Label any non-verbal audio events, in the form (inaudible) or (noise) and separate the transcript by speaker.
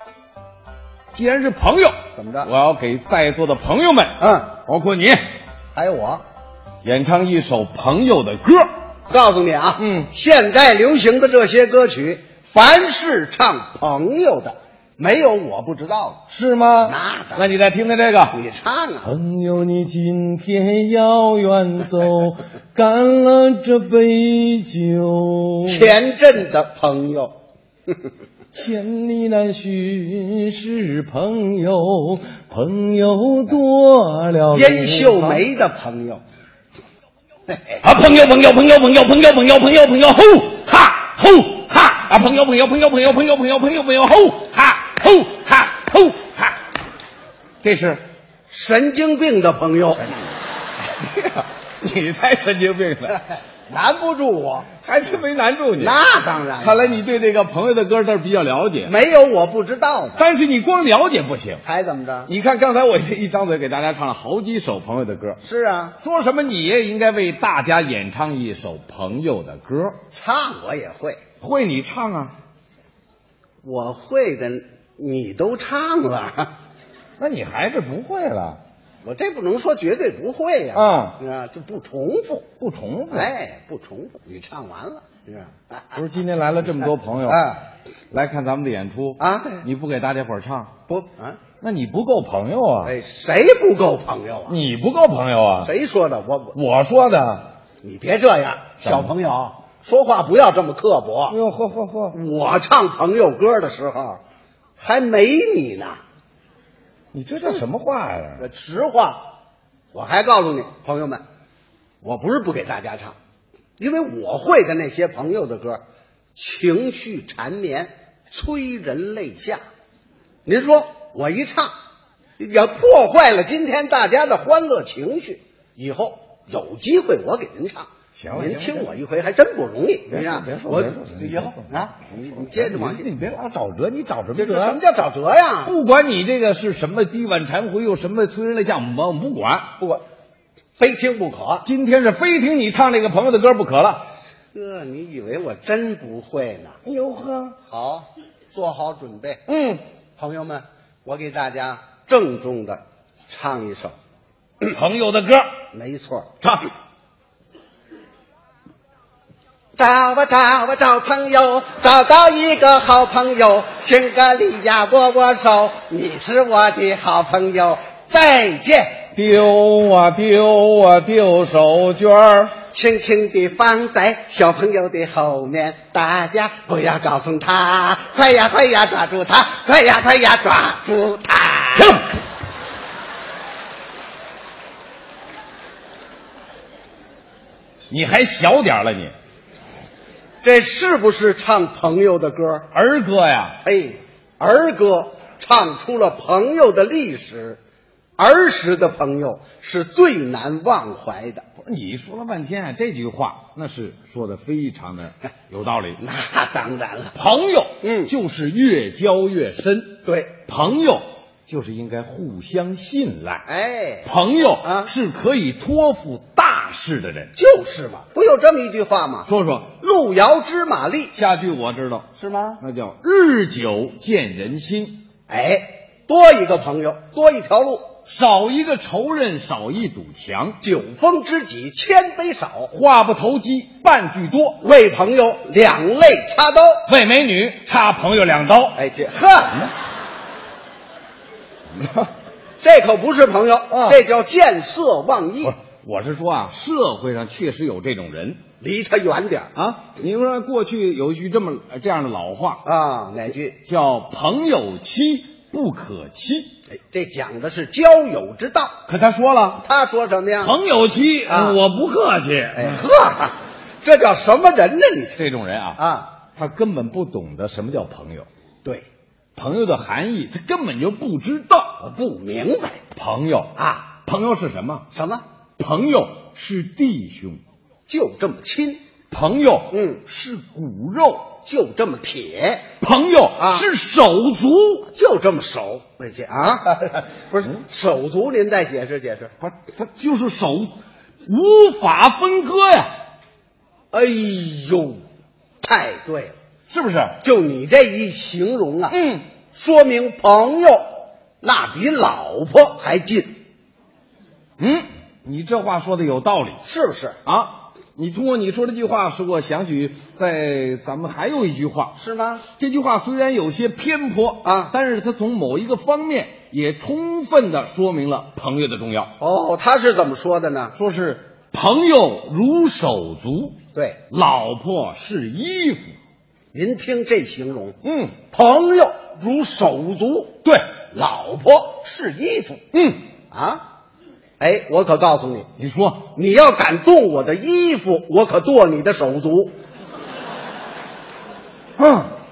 Speaker 1: 既然是朋友，
Speaker 2: 怎么着
Speaker 1: 我要给在座的朋友们，
Speaker 2: 嗯，
Speaker 1: 包括你，
Speaker 2: 还有我，
Speaker 1: 演唱一首朋友的歌。
Speaker 2: 告诉你啊，
Speaker 1: 嗯
Speaker 2: 现在流行的这些歌曲，凡是唱朋友的，没有我不知道
Speaker 1: 是吗
Speaker 2: 那当然
Speaker 1: 那你再听听这个
Speaker 2: 的。。你唱啊，
Speaker 1: 朋友，你今天要远走，干了这杯酒
Speaker 2: 前阵的朋友，
Speaker 1: 千里难寻是朋友，朋友多了
Speaker 2: 燕秀梅的朋友，
Speaker 1: 啊，朋友，朋友，朋友，朋友，朋友，朋友，朋友，朋友，吼哈，吼哈啊，朋友，朋友，朋友，朋友，朋友，朋友，朋友，朋友，吼哈，吼哈，吼哈，这是
Speaker 2: 神经病的朋
Speaker 1: (laughs)
Speaker 2: 友，
Speaker 1: 你才神经病呢，
Speaker 2: 难不住我。
Speaker 1: 还真没难住你。
Speaker 2: 那当然了
Speaker 1: 看来你对这个朋友的歌倒是比较了解，
Speaker 2: 没有我不知道的，
Speaker 1: 但是你光了解不行。
Speaker 2: 还怎么着？
Speaker 1: 你看刚才我一张嘴给大家唱了好几首朋友的歌，
Speaker 2: 是啊，
Speaker 1: 说什么你也应该为大家演唱一首朋友的歌，
Speaker 2: 唱我也会，
Speaker 1: 会你唱啊？
Speaker 2: 我会的，你都唱了，
Speaker 1: 那你还是不会了。
Speaker 2: 我这不能说绝对不会呀、
Speaker 1: 啊
Speaker 2: 啊，就不重复。
Speaker 1: 不重复。，
Speaker 2: 哎，不重复，你唱完了是吧？
Speaker 1: 不是今天来了这么多朋友
Speaker 2: 啊
Speaker 1: 来看咱们的演出
Speaker 2: 啊对
Speaker 1: 你不给大家伙儿唱，
Speaker 2: 不啊，
Speaker 1: 那你不够朋友啊，
Speaker 2: 哎，谁不够朋友啊？
Speaker 1: 你不够朋友啊，
Speaker 2: 谁说的？我我
Speaker 1: 我说的。
Speaker 2: 你别这样，
Speaker 1: 怎么
Speaker 2: 小朋友说话不要这么刻
Speaker 1: 哎
Speaker 2: 薄。
Speaker 1: 呦，嚯嚯嚯！
Speaker 2: 我唱朋友歌的时候，还没你呢。
Speaker 1: 你这叫什么话呀？
Speaker 2: 这实话，我还告诉你朋友们，我不是不给大家唱，因为我会的那些朋友的歌，情绪缠绵，催人泪下。您说我一唱，也破坏了今天大家的欢乐情绪。以后有机会我给您唱。
Speaker 1: 行了
Speaker 2: 您
Speaker 1: 行了
Speaker 2: 听我一回还真不容易，
Speaker 1: 别
Speaker 2: 您啊
Speaker 1: 说别，说
Speaker 2: 我
Speaker 1: 别说别说
Speaker 2: 以后啊，你你接着往下
Speaker 1: 你，你别老找辙，你找什么
Speaker 2: 这
Speaker 1: 辙？啊
Speaker 2: 什么叫找辙呀？
Speaker 1: 不管你这个是什么低碗馋回，又什么催人泪下，我们我们不管。
Speaker 2: 不，非听不可。
Speaker 1: 今天是非听你唱这个朋友的歌不可了。
Speaker 2: 这你以为我真不会呢？
Speaker 1: 哎呦呵，
Speaker 2: 好，做好准备，
Speaker 1: 嗯，
Speaker 2: 朋友们，我给大家郑重的唱一首，
Speaker 1: 朋友的歌
Speaker 2: 没错。
Speaker 1: 唱。
Speaker 2: 找啊找啊找朋友，找到一个好朋友，行个礼呀握握手，你是我的好朋友，再见。
Speaker 1: 丢啊丢啊丢手绢儿，
Speaker 2: 轻轻地放在小朋友的后面，大家不要告诉他，快呀快呀抓住他，快呀快呀抓住他。
Speaker 1: 停！你还小点儿了你，
Speaker 2: 这是不是唱朋友的歌？
Speaker 1: 儿歌呀，
Speaker 2: 哎，儿歌唱出了朋友的历史，儿时的朋友是最难忘怀的。
Speaker 1: 不是你说了半天、啊、这句话，那是说的非常的有道 (laughs) 理。
Speaker 2: 那当然了，
Speaker 1: 朋友，
Speaker 2: 嗯
Speaker 1: 就是越交越深，
Speaker 2: 对，
Speaker 1: 朋友就是应该互相信赖，
Speaker 2: 哎，
Speaker 1: 朋友
Speaker 2: 啊
Speaker 1: 是可以托付大事的人。
Speaker 2: 就是嘛，不有这么一句话吗？
Speaker 1: 说说，
Speaker 2: 路遥知马力
Speaker 1: 下句我知道，
Speaker 2: 是吗？
Speaker 1: 那叫日久见人心，
Speaker 2: 哎，多一个朋友，多一条路，
Speaker 1: 少一个仇人，少一堵墙。
Speaker 2: 酒逢知己千杯少，
Speaker 1: 话不投机半句多，
Speaker 2: 为朋友两肋插刀。
Speaker 1: 为美女插朋友两刀。
Speaker 2: 哎，这呵，这可不是朋友，
Speaker 1: 啊哦
Speaker 2: 这叫见色忘义
Speaker 1: 不是。， (laughs) 我是说啊，社会上确实有这种人
Speaker 2: 离他远点儿
Speaker 1: 啊。你说过去有一句这么呃这样的老话，
Speaker 2: 啊，哪句？
Speaker 1: 叫“朋友妻不可欺
Speaker 2: 哎，这讲的是交友之道。”，
Speaker 1: 可他说了，
Speaker 2: 他说什么呀？
Speaker 1: 朋友妻、
Speaker 2: 啊
Speaker 1: 我不客气。嗯
Speaker 2: 哎呵，这叫什么人呢？你
Speaker 1: 这种人啊，
Speaker 2: 啊，
Speaker 1: 他根本不懂得什么叫朋友。
Speaker 2: 对，
Speaker 1: 朋友的含义，他根本就不知道。
Speaker 2: 我不明白
Speaker 1: 朋友，
Speaker 2: 啊，
Speaker 1: 朋友是什么？
Speaker 2: 什么
Speaker 1: 朋友是弟兄，
Speaker 2: 就这么亲，
Speaker 1: 朋友
Speaker 2: 嗯
Speaker 1: 是骨肉，
Speaker 2: 就这么铁，
Speaker 1: 朋友
Speaker 2: 啊
Speaker 1: 是手足。
Speaker 2: 就这么手。哎这啊， (laughs) 不
Speaker 1: 嗯
Speaker 2: 是手足，您再解释解释。
Speaker 1: 不，他就是手，无法分割呀。
Speaker 2: 哎呦，太对了！
Speaker 1: 是不是？
Speaker 2: 就你这一形容啊，
Speaker 1: 嗯，
Speaker 2: 说明朋友那比老婆还近，
Speaker 1: 嗯，你这话说的有道理
Speaker 2: 是不是？
Speaker 1: 啊！你通过你说这句话，使我想起在咱们还有一句话，
Speaker 2: 是吗？
Speaker 1: 这句话虽然有些偏颇
Speaker 2: 啊
Speaker 1: 但是它从某一个方面也充分的说明了朋友的重要。
Speaker 2: 哦，他是怎么说的呢？
Speaker 1: 说是朋友如手足，
Speaker 2: 对，
Speaker 1: 老婆是衣服。
Speaker 2: 您听这形容，
Speaker 1: 嗯，
Speaker 2: 朋友如手足，
Speaker 1: 对，
Speaker 2: 老婆是衣服
Speaker 1: 嗯，
Speaker 2: 啊！哎，我可告诉你，
Speaker 1: 你说
Speaker 2: 你要敢动我的衣服，我可剁你的手足。嗯，